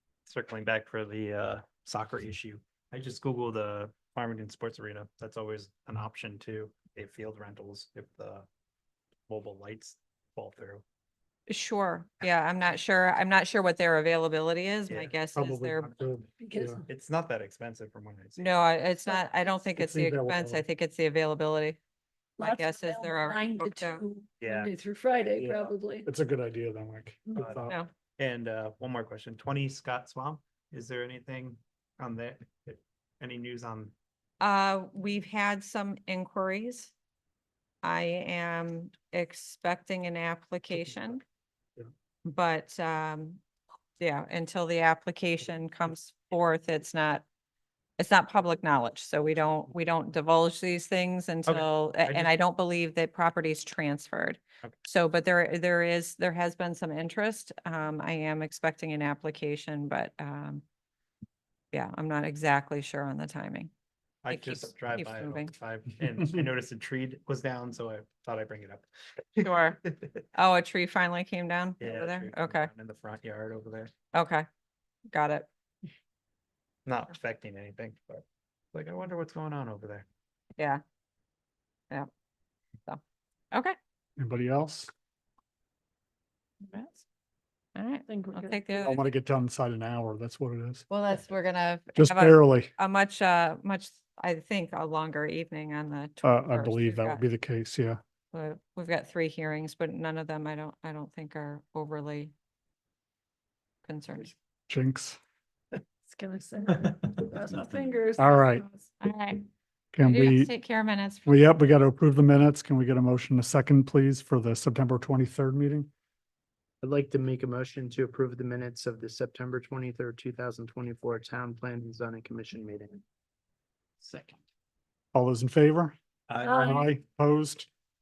circling back for the uh soccer issue. I just Googled the Farmington Sports Arena. That's always an option too. They have field rentals if the mobile lights fall through. Sure, yeah, I'm not sure. I'm not sure what their availability is. My Yeah, guess is probably they're, not good. Because- Yeah. It's not that expensive from what I see. no, I- it's not, I don't think it's It's the expense. I availability. think it's the availability. My Lots guess is available they're already nine to booked out. two, Yeah. Monday through Friday, Yeah. probably. It's a good idea then, like. good Uh, thought. No, And uh one more question, twenty Scott Swamp, is there anything on there? Any news on? Uh, we've had some inquiries. I am expecting an application. Yeah. But, um, yeah, until the application comes forth, it's not, it's not public knowledge. So we don't, we don't divulge these things until, a- and just- I don't believe that property's transferred. Okay. So, but there, there is, there has been some interest. Um, I am expecting an application, but, um, yeah, I'm not exactly sure on the timing. I It keeps- just drive keeps by it all moving. the time and I noticed a tree was down, so I thought I'd bring it up. Sure. Oh, a tree finally came down Yeah, over a there? tree came Okay, down In the front yard over there. okay. Got it. not Oh. affecting anything, but like, I wonder what's going on over there. Yeah. Yeah. So, okay. Anybody else? All right, I think we're I'll good. take the I other. want to get done inside an hour. That's what it is. Well, that's, we're gonna Just have a, barely, a much, uh, much, I think, a longer evening on the. uh, I 21st. believe We've that got- would be the case, yeah. we- We've got three hearings, but none of them, I don't, I don't think are overly concerned. Jinx. It's gonna say, cross my fingers. All right. All right. Can You guys we, Take care of minutes. we, yep, we got to approve the minutes. Can we get a motion in a second, please, for the September twenty-third meeting? I'd like to make a motion to approve the minutes of the September twenty-third, two thousand twenty-four Town Plan and Zoning Commission meeting. Second. All those in favor? Oh, Aye. Aye, opposed?